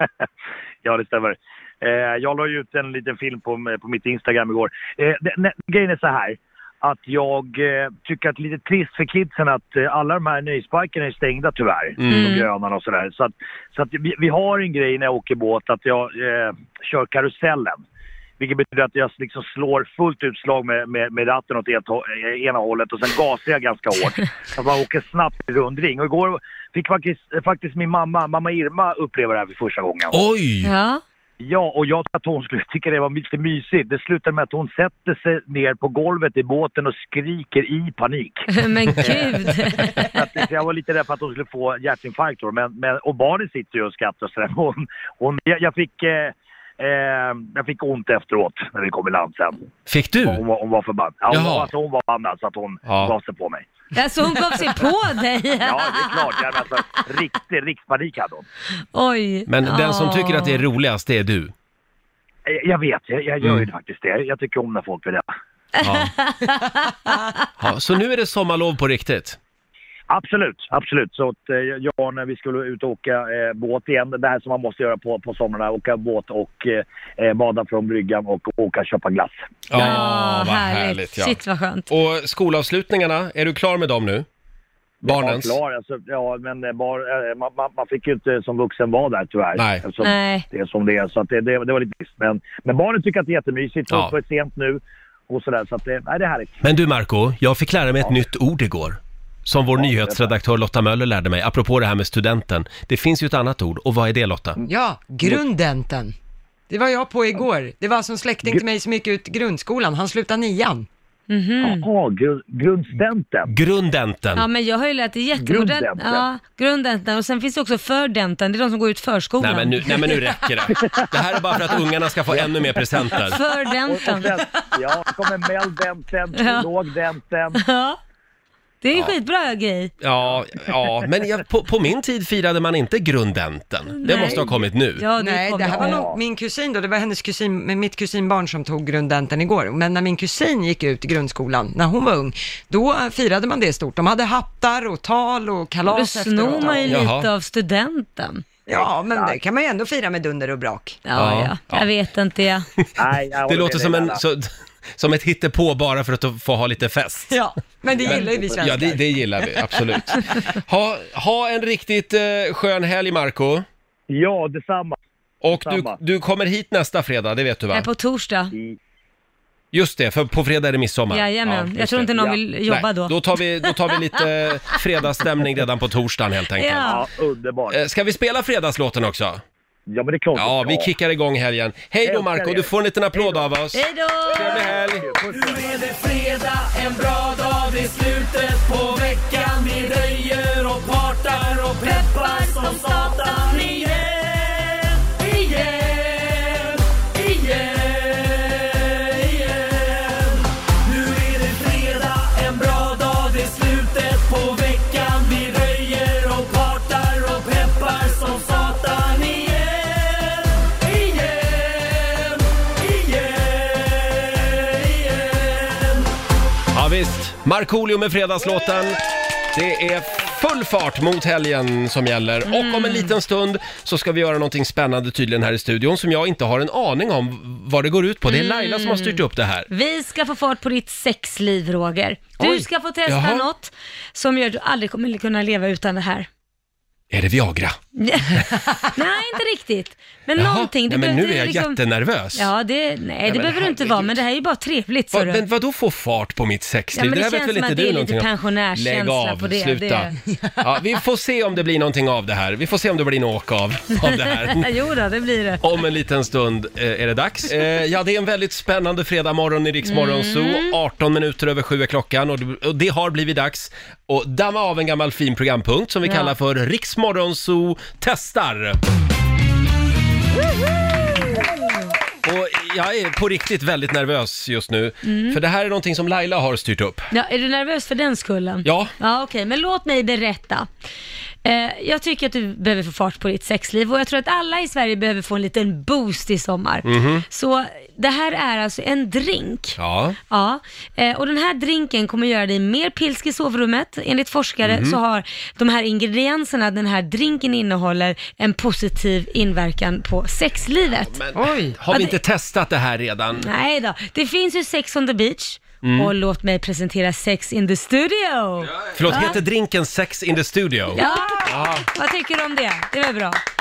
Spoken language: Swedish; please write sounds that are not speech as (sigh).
ja, det stämmer. Eh, jag la ju ut en liten film på, på mitt Instagram igår. Eh, det, ne, grejen är så här. Att jag eh, tycker att det är lite trist för kidsen att eh, alla de här nöjesparkerna är stängda tyvärr. De gröna och sådär. Så, att, så att vi, vi har en grej när jag åker båt att jag eh, kör karusellen. Vilket betyder att jag liksom slår fullt utslag med, med, med ratten åt ett, hå- eh, ena hållet och sen gasar jag ganska hårt. Så att man åker snabbt i rundring. Och igår fick faktiskt, eh, faktiskt min mamma, mamma Irma, uppleva det här för första gången. Oj! Ja. Ja, och jag tror att hon skulle tycka det var lite mysigt. Det slutar med att hon sätter sig ner på golvet i båten och skriker i panik. (laughs) (laughs) Men gud. Så att, så jag var lite rädd för att hon skulle få hjärtinfarkt då. Men, men, och barnen sitter ju och skrattar så där. hon, hon, jag, jag fick... Eh, eh, jag fick ont efteråt när vi kom i land sen. Fick du? Hon var, hon var förbannad. Ja, hon, Jaha. alltså, hon var förbannad så att hon Ja. gav sig på mig. Alltså hon gav sig på dig. Ja, det är klart. Jag, alltså, riktig, riktig panik hade hon. Oj. Men den som Ja. tycker att det är roligast, det är du. Eh, Jag, jag vet, jag, jag Mm. gör ju faktiskt det. Jag tycker om när folk vill det. (laughs) Ja. Ja, så nu är det sommarlov på riktigt. Absolut, absolut. Så att, eh, ja, när vi skulle ut och åka eh, båt igen, det här som man måste göra på, på somrarna, åka båt och eh, eh, bada från bryggan och åka och köpa glass. Ja, Ja, härligt. Shit vad skönt. Och skolavslutningarna, är du klar med dem nu? Barnens? Ja, klar, alltså, ja men eh, bar, eh, man, man, man fick ju inte som vuxen vara där tyvärr. Nej. Eftersom Nej. Det är som det är, så att det, det, det var lite trist. Men, men barnen tycker att det är jättemysigt, Ja. ja. och är sent nu och sådär. Så att det, nej, det är härligt. Men du Marco, jag fick lära mig ett nytt ord igår. Som vår nyhetsredaktör Lotta Möller lärde mig, apropå det här med studenten. Det finns ju ett annat ord, och vad är det Lotta? Ja, grundenten. Det var jag på igår. Det var alltså en släkting till mig som gick ut grundskolan. Han slutade nian. Mm. Jaha, ah, gru, grundstudenten. Grundenten. Ja men jag har ju lärt det jättemodernt. Grunddenten. Ja, grunddenten. Och sen finns det också fördenten, det är de som går ut förskolan. Nej men, nu, nej men nu räcker det. Det här är bara för att ungarna ska få ännu mer presenter. Fördenten. Sen, ja, det kommer melldenten, (laughs) Ja. lågdenten. Ja. Det är en skitbra grej. Ja, ja men jag, på, på min tid firade man inte grundenten. Det Nej. måste ha kommit nu. Ja, det Nej, det kommer här var jag. nog min kusin då. Det var hennes kusin, med mitt kusinbarn som tog grundenten igår. Men när min kusin gick ut i grundskolan, när hon var ung, då firade man det stort. De hade hattar och tal och kalas Då snor efteråt. man ju Jaha. lite av studenten. Ja, men det kan man ju ändå fira med dunder och brak. Ja, Ja, ja. Jag vet inte jag. Nej, jag Det håller låter med som, dig, en, Laila. så, som ett hittepå bara för att få ha lite fest. Ja, men det gillar ju vi svenskar. Ja, det, det gillar vi, absolut. Ha, ha en riktigt eh, skön helg, Marco. Ja, detsamma. Och du, Samma. du kommer hit nästa fredag, det vet du va? Nej, på torsdag. Just det, för på fredag är det midsommar. Jajamän. just jag tror inte det. någon Ja. vill jobba Nej, då. Då tar, vi, då tar vi lite eh, fredagsstämning redan på torsdagen helt enkelt. Ja. Ja, underbart. Eh, Ska vi spela fredagslåten också? Ja, men det är klart. Ja, vi kickar igång helgen. Hej då Älskar Marco, er. du får en liten applåd av oss. Hej då! Trevlig helg! Nu är det fredag, en bra dag, det är slutet på veckan. Vi röjer och partar och peppar som satan. Igen, igen, igen, igen. Nu är det fredag, en bra dag, det är slutet på veckan. Vi röjer och partar och peppar som satan. Igen, igen, igen, igen. Ja, visst. Markoolio med fredagslåten. Det är full fart mot helgen som gäller. Och om en liten stund så ska vi göra någonting spännande tydligen här i studion som jag inte har en aning om vad det går ut på. Det är Laila som har styrt upp det här. Vi ska få fart på ditt sexliv, Roger. Du Oj. ska få testa Jaha. något som gör att du aldrig kommer kunna leva utan det här. (laughs) Är det Viagra? Nej, inte riktigt. Men Jaha. någonting. Nej, men behöver nu är jag liksom- jättenervös. Ja, det, nej, det men behöver du inte herregud. vara, men det här är ju bara trevligt. Va, ser du. men vadå få fart på mitt Ja, sexliv? men det, här känns som att det är lite om. pensionärskänsla Lägg av, på det. sluta. det... Ja, vi får se om det blir någonting av det här. Vi får se om det blir något åk av, av det (laughs) här. jo då, det blir det. Om en liten stund eh, är det dags. Eh, ja, det är en väldigt spännande fredagmorgon i Rix mm. Zoo. 18 minuter över sju är klockan och det, och det har blivit dags att damma av en gammal fin programpunkt som vi Ja. kallar för Rix Zoo testar. Och jag är på riktigt väldigt nervös just nu, för det här är någonting som Laila har styrt upp. Ja, är du nervös för den skullen? Ja. Ja, okej, men låt mig berätta. Eh, jag tycker att du behöver få fart på ditt sexliv och jag tror att alla i Sverige behöver få en liten boost i sommar. Mhm. Så det här är alltså en drink. Ja. Ja, eh, och den här drinken kommer göra dig mer pilsk i sovrummet. Enligt forskare Mhm. så har de här ingredienserna den här drinken innehåller en positiv inverkan på sexlivet. Men Oj. har vi Ja, inte testat det här redan? Nej då, det finns ju Sex on the beach Mm. och låt mig presentera Sex in the studio. Förlåt, heter drinken Sex in the Studio? Ja, vad tycker du om det? Det var bra.